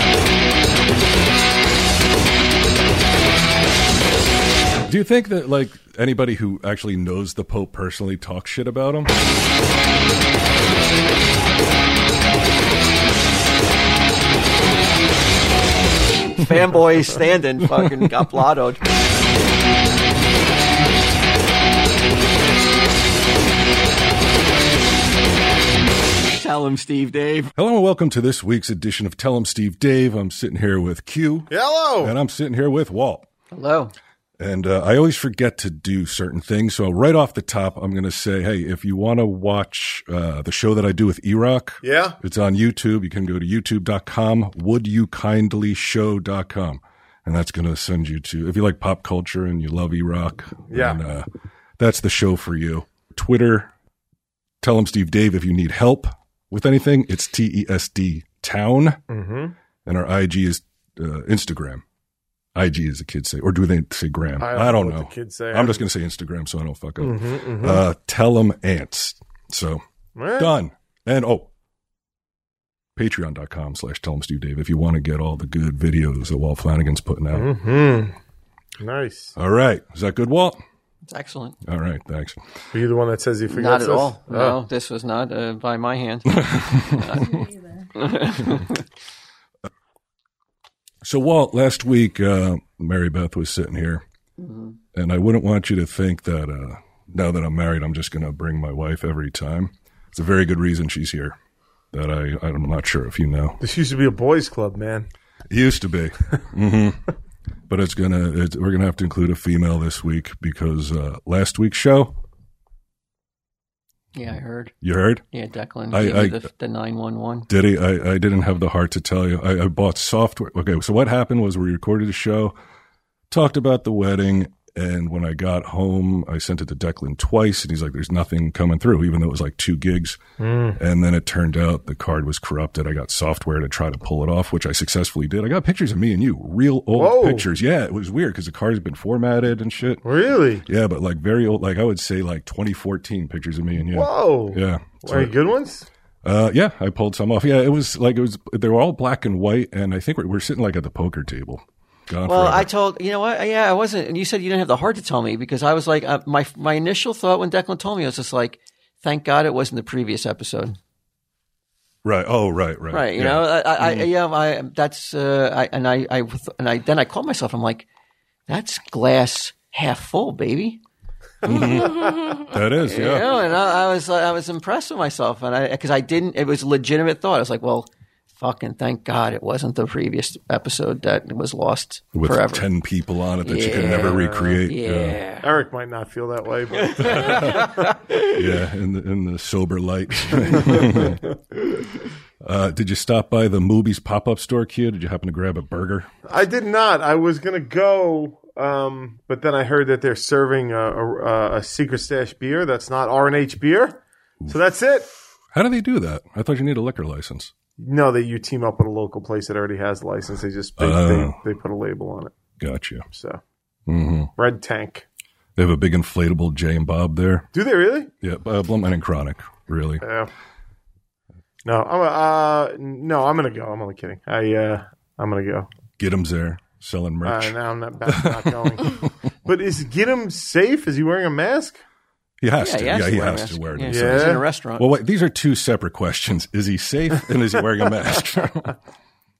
Do you think that like anybody who actually knows the Pope personally talks shit about him? Fanboy standing fucking got blottoed. Tell him, Steve Dave. Hello and welcome to this week's edition of Tell 'em Steve Dave. I'm sitting here with Q Hello. and I'm sitting here with Walt. Hello. And uh, I always forget to do certain things. So right off the top, I'm going to say, hey, if you want to watch uh, the show that I do with Erock, Yeah. it's on YouTube. You can go to youtube.com, wouldyoukindlyshow.com. And that's going to send you to, if you like pop culture and you love Erock, Yeah. then, uh, that's the show for you. Twitter, tell him Steve Dave if you need help with anything. It's TESD Town. Mm-hmm. And our IG is uh, Instagram. IG is the kids say, or do they say gram? I don't, what know. The kids say. I'm just going to say Instagram so I don't fuck up. Mm-hmm, Uh, tell them ants. So done. And oh, patreon.com slash tell them Steve Dave if you want to get all the good videos that Walt Flanagan's putting out. Mm-hmm. Nice. All right. Is that good, Walt? It's excellent. All right. Thanks. Were you the one that says he Not forgets at us? all. Oh. No, this was not uh, by my hand. So, Walt, last week, uh, Mary Beth was sitting here, and I wouldn't want you to think that uh, now that I'm married, I'm just going to bring my wife every time. It's a very good reason she's here that I, I'm not sure if you know. This used to be a boys' club, man. It used to be. hmm But it's gonna. It's, we're gonna have to include a female this week because uh, last week's show Yeah, I heard. you heard Yeah, Declan I- gave I- you the, the 911. Diddy. I, I didn't have the heart to tell you. I, I bought software. Okay, so what happened was we recorded the show, talked about the wedding, and when I got home, I sent it to Declan twice, and he's like, "There's nothing coming through," even though it was like two gigs. Hmm. And then it turned out the card was corrupted. I got software to try to pull it off, which I successfully did. I got pictures of me and you, real old Whoa. pictures. Yeah, it was weird because the card's been formatted and shit. Really? Yeah, but like very old, like I would say like 2014 pictures of me and you. Whoa. Yeah. Are you good ones? Uh, yeah, I pulled some off. Yeah, it was like it was. They were all black and white, and I think we're, we're sitting like at the poker table. Gone Well, forever. I told you know what? Yeah, I wasn't. And you said you didn't have the heart to tell me because I was like, uh, my my initial thought when Declan told me was just like, thank God it wasn't the previous episode, right. Oh, right, right, right? You yeah. Mm. know, I, I, I yeah, I that's uh, I and I I th- and I then I called myself. I'm like, that's glass half full, baby. that is. Yeah. You know, Oh, and I, I was like, I was impressed with myself, and I because I didn't. It was a legitimate thought. I was like, well. Fucking thank God it wasn't the previous episode that was lost With forever. ten uh, people on it that you can never recreate. Yeah, yeah. Eric might not feel that way, but yeah. In the in the sober light. uh, did you stop by the movies pop up store, Q? Did you happen to grab a burger? I did not. I was gonna go, um, but then I heard that they're serving a, a, a secret stash beer that's not R and H beer. So that's it. How do they do that? I thought you need a liquor license. No, that you team up with a local place that already has a license. They just they, Oh. they, they put a label on it. Gotcha. So hmm Red Tank. They have a big inflatable J and Bob there. Do they really? Yeah, uh, Blumman and Chronic, really. Yeah. No, I'm uh no, I'm gonna go. I'm only kidding. I uh I'm gonna go. Get 'em's there selling merch. Uh, no, I'm not, back, not going. but is Gidim safe? Is he wearing a mask? he has to. he has yeah, to he wear a has mask. to wear it. Yeah. himself. So he's Yeah. in a restaurant. Well, wait, these are two separate questions. Is he safe and is he wearing a mask?